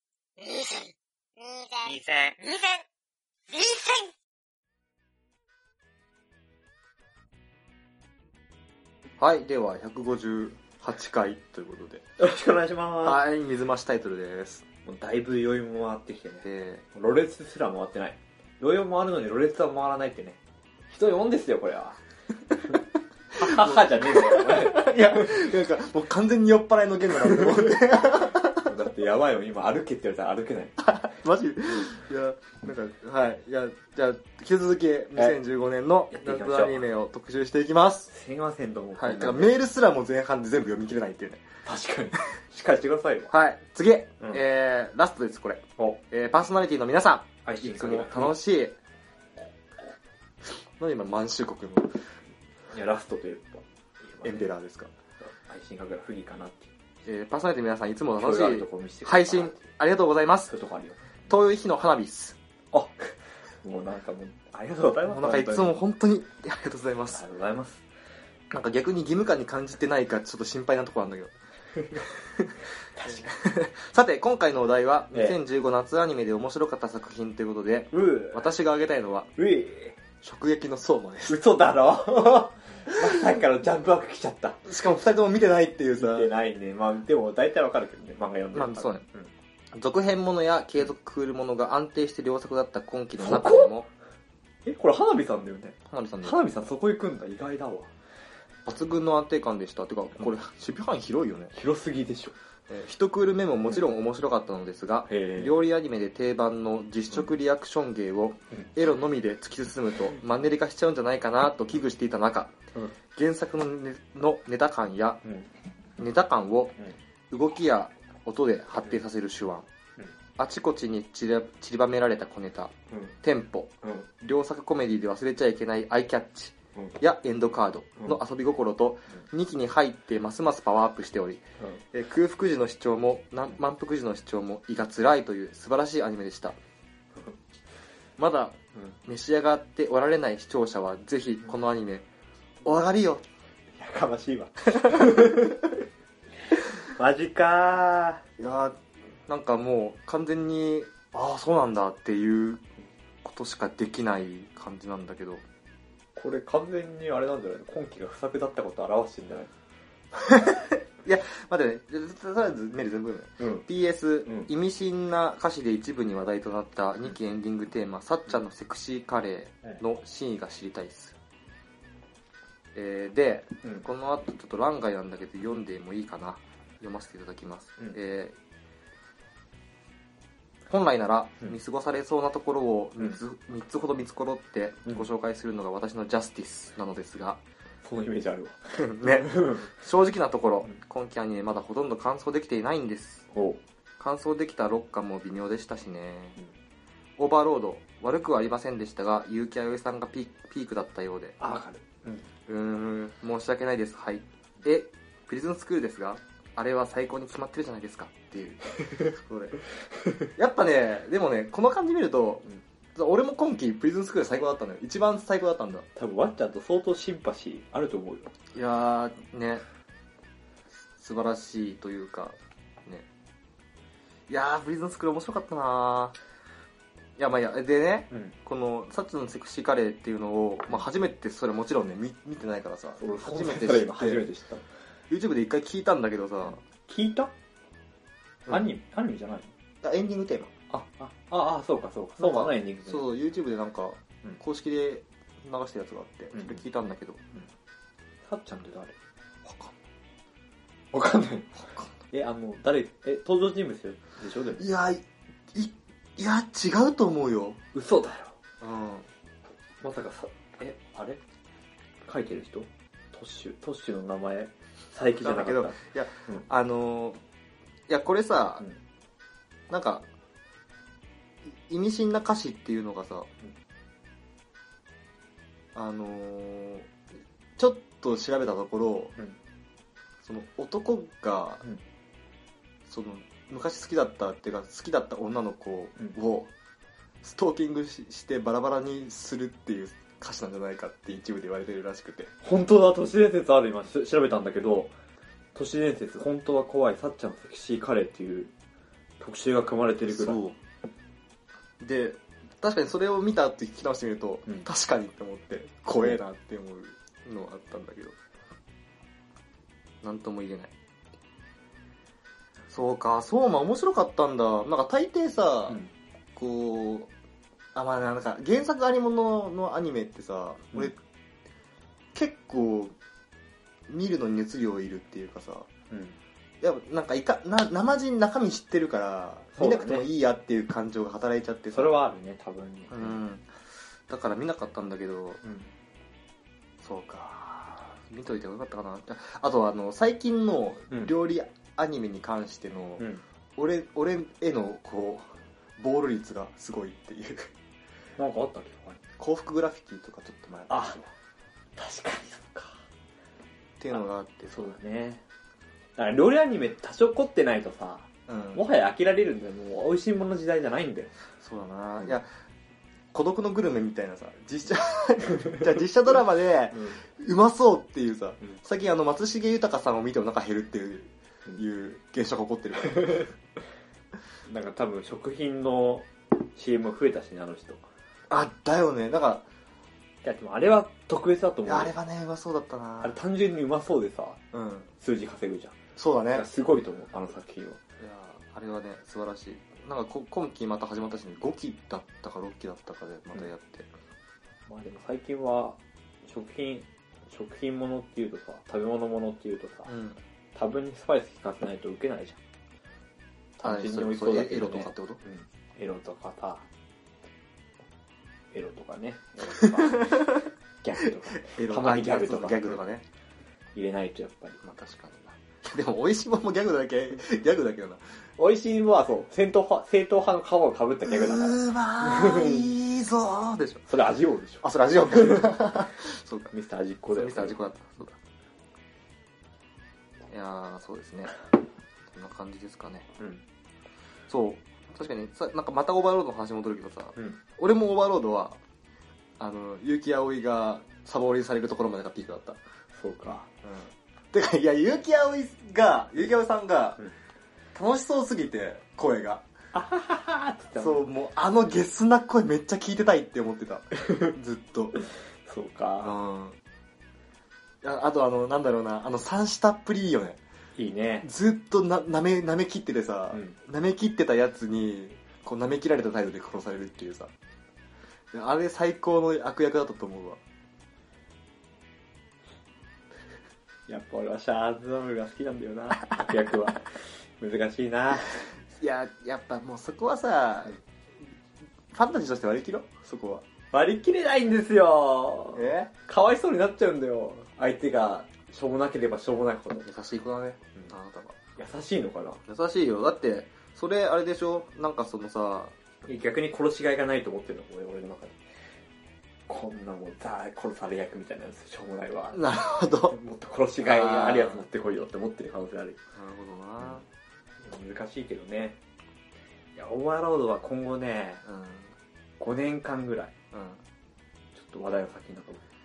二千。二千。二千。二千。二千。はい、では158回ということで。よろしくお願いしまはい、水増しタイトルです。す。もうだいぶ余裕も回ってきてね。で、ロレツすら回ってない。ロヨ回るのにロレツは回らないってね。ひどいもんですよ、これは。はははじゃねえんだよいや、なんかもう完全に酔っ払いのゲームだなと思って。お 前。だってやばいよ、今歩けって言われたら歩けない。 マジいや、なんか、はい。いや、じゃあ、引き続き2015年のやっていきましょう夏アニメを特集していきます。すいません、どうも。はい。てこかんなメールすらも前半で全部読み切れないっていうね。確かに。しっかりしてくださいよ。はい。次、んえー、ラストです、これ。お、えー、パーソナリティの皆さ配ん。い信つかけもな楽しい。何今、満州国のいや、ラストというか、エンペラーですか。配信かけら不利かなっていう。えー、パーソナリティの皆さん、いつも楽楽ししいいとこ見せてくれ配たなっ信ていうありがとうございますそういうとこあるよ。遠い日の花火っすあ、もうなんかもう、ありがとうございます。なんかいつも本当にありがとうございまありがすとうございます。なんか逆に義務感に感じてないかちょっと心配なところなんだけ ど さて今回のお題はええ2015夏アニメで面白かった作品ということでうー、私が挙げたいのはうえ「直撃の相馬」です嘘だろまさかのジャンプアップ来ちゃった。しかも2人とも見てないっていうさ見てないね。まあ、でも大体わかるけどね、漫画読んでるからまあそうね。ん続編ものや継続クールものが安定して良作だった今期の中でもえ、これ花火さんだよね。花火さんの花火さんそこ行くんだ、意外だわ。抜群の安定感でしたてかこれ守備範囲広いよね広すぎでしょ。えー一クール目ももちろん面白かったのですが、へー料理アニメで定番の実食リアクション芸をエロのみで突き進むとマンネリ化しちゃうんじゃないかなと危惧していた中、うん原作の,、ね、のネタ感やうん。ネタ感を動きや音で発定させる手腕、うんあちこちに散り散りばめられた小ネタうテンポん。うん。両作コメディで忘れちゃいけないアイキャッチうん。うん。やエンドカードの遊び心と2期に入ってますますパワーアップしておりえー空腹時の主張もなん満腹時の主張も胃が辛いという素晴らしいアニメでしたまだうん召し上がっておられない視聴者はぜひこのアニメお上がりよやかまし いわ。マジかいやーなんかもう完全にああそうなんだっていうことしかできない感じなんだけどー。これ完全にあれなんじゃない今期が不作だったことを表してんじゃない待ってねじゃととりあえずメール全部読むねうん。 PS、うん意味深な歌詞で一部に話題となった2期エンディングテーマ「さっちゃんのセクシーカレー」の真意が知りたいっす、えーでうん。この後ちょっと欄外なんだけど読んでもいいかな読ませていただきます、うんえー本来ならうん見過ごされそうなところをうん 3, つ三つほど見つころってご紹介するのが私のジャスティスなのです が、そのイメージあるわ。ね、正直なところうん今期アニメまだほとんど完走できていないんです おう。完走できた6巻も微妙でしたしね、オーバーロード悪くはありませんでしたが結城あゆさんがピピークだったようであ、わかる。うん。うーん申し訳ないですはいえプリズンスクールですがあれは最高に決まってるじゃないですかっていうこれやっぱねでもねこの感じ見ると、俺も今期プリズンスクール最高だったのよ一番最高だったんだ多分わっちゃんと相当シンパシーあると思うよ。いやーね素晴らしいというかねいやープリズンスクール面白かったなーいやまあいやでねうん。この「サッチのセクシーカレー」っていうのを、まあ、初めてそれもちろんね見見てないからさ俺、初初めめてて知知っってた。初めて知っ YouTube で一回聞いたんだけどさ、た。聞いたうんアニメ、アニメじゃないあエンディングテーマあ、あ、あ、あ、そうか、そうか。なそんうかか、ないエンディングでそうそう YouTube でなんか、うん公式で流してるやつがあってうんそれ聞いたんだけど、さっちゃんって誰わかんわかんない。かんえ、あの、誰、え、登場人物でしょでもない。いやいいいや違うと思うよ嘘だよ。うんまさかさ、え、あれ書いてる人トッシュ、トッシュの名前、佐伯じゃなかなっんただ。あのーいやこれさ、うんなんかい意味深な歌詞っていうのがさ、あのーちょっと調べたところ、うんその男が、うんその昔好きだったっていうか好きだった女の子うんをストーキングししてバラバラにするっていう歌詞なんじゃないかって一部で言われてるらしくて本当だ、都市伝説ある今、し調べたんだけど、都市伝説、本当は怖い、さっちゃんのセクシーカレーっていう特集が組まれてるぐらい。そうで確かにそれを見た後聞き直してみると、うん確かにって思って怖えなって思うのはあったんだけどなんとも言えないそうかそうま面白かったんだなんか大抵さ、うんこうあまあなんか原作ありもののアニメってさ、うん俺結構見るのに熱量いるっていうかさ、うん。いやなんかいかな生地中身知ってるから、そう見だなねくてもいいやっていう感情が働いちゃってさそれはあるね、多分ね。うんだから見なかったんだけどうん。そうか見といてもよかったかなああとあの最近のうん料理アニメに関しての、うん。俺俺へのこうボール率がすごいっていう なんかあったっけ他に幸福グラフィティとかちょっと前ったでしょ確かにそうか。っていうのがあってそうだね。だから料理アニメ多少凝ってないとさ、うんもはや飽きられるんだよ。もう美味しいものの時代じゃないんだよ。そうだないや孤独のグルメみたいなさ実 写じゃあ実写ドラマでうまそうっていうさ、うん最近あの松重豊さんを見てもなんか減るっていう,、うんいう現象が起こってるから なんか多分食品の CM 増えたしね、あの人。いあだよねなんかや、でもあれは特別だとい思うやよ。あれはねうまそうだったなあれ単純にうまそうでさ、うん数字稼ぐじゃん。そうだだねからすごいと思う、あの作品は。いやあれはね素晴らしいなんかこ今期また始まったし、ね、5期だったか6期だったかでまたやって、まあでも最近は、食品、食品ものっていうとさ、食べ物ものっていうとさ、うん多分にスパイス効かせないと受けないじゃん。単純に美味しそうだけど、ね、エロとかってことうん。エロとかさ、エロとかね、エロとか、 ギャグとかエロたまにギャグとかギャグとかね入れないとやっぱり。まあ確かにな でも美味しいもんもギャグだけギャグだけどな美味しいのはそう、戦闘派、正統派の皮を被ったギャグだから。うまいぞーでしょそれ味王でしょ。あそれ味を そうかミスター味っ子だよ。ミスター味子だったそうだいやーそうですねこんな感じですかねうん。そう確かにさなんかまたオーバーロードの話戻るけどさうん。俺もオーバーロードはあの結城葵がサボりされるところまでがピークだった、そうか。てかいや結城葵が結城葵さんがうん、楽しそうすぎて声があーって言ったもそんうもうあのゲスな声めっちゃ聞いてたいって思ってたずっとそううか。んああとあのなんだろうなあの三下っぷりいいよねいいね。ずっとな舐め舐め切っててさ、うん。舐め切ってたやつにこう舐め切られた態度で殺されるっていうさあれ最高の悪役だったと思うわやっぱ俺はシャーズナムが好きなんだよな。悪役は。難しいな。いややっぱもうそこはさファンタジーとして割り切ろそこは割り切れないんですよ。えかわいそうになっちゃうんだよ。相手が、しょうもなければしょうもないほど。優しい子だね、うんあなたは優しいのかな優しいよだってそれあれでしょなんかそのさ逆に殺しがいがないと思ってるの、俺俺の中で。こんなもん、ザー殺され役みたいなやつ、しょうもないわ。なるほどもっと殺しがいがあるやつ持ってこいよって思ってる可能性あるよ。なるほどな難しいけどね。いや、オーバーロードは今後ね、うん5年間ぐらい、うちょっと話題の先になったとん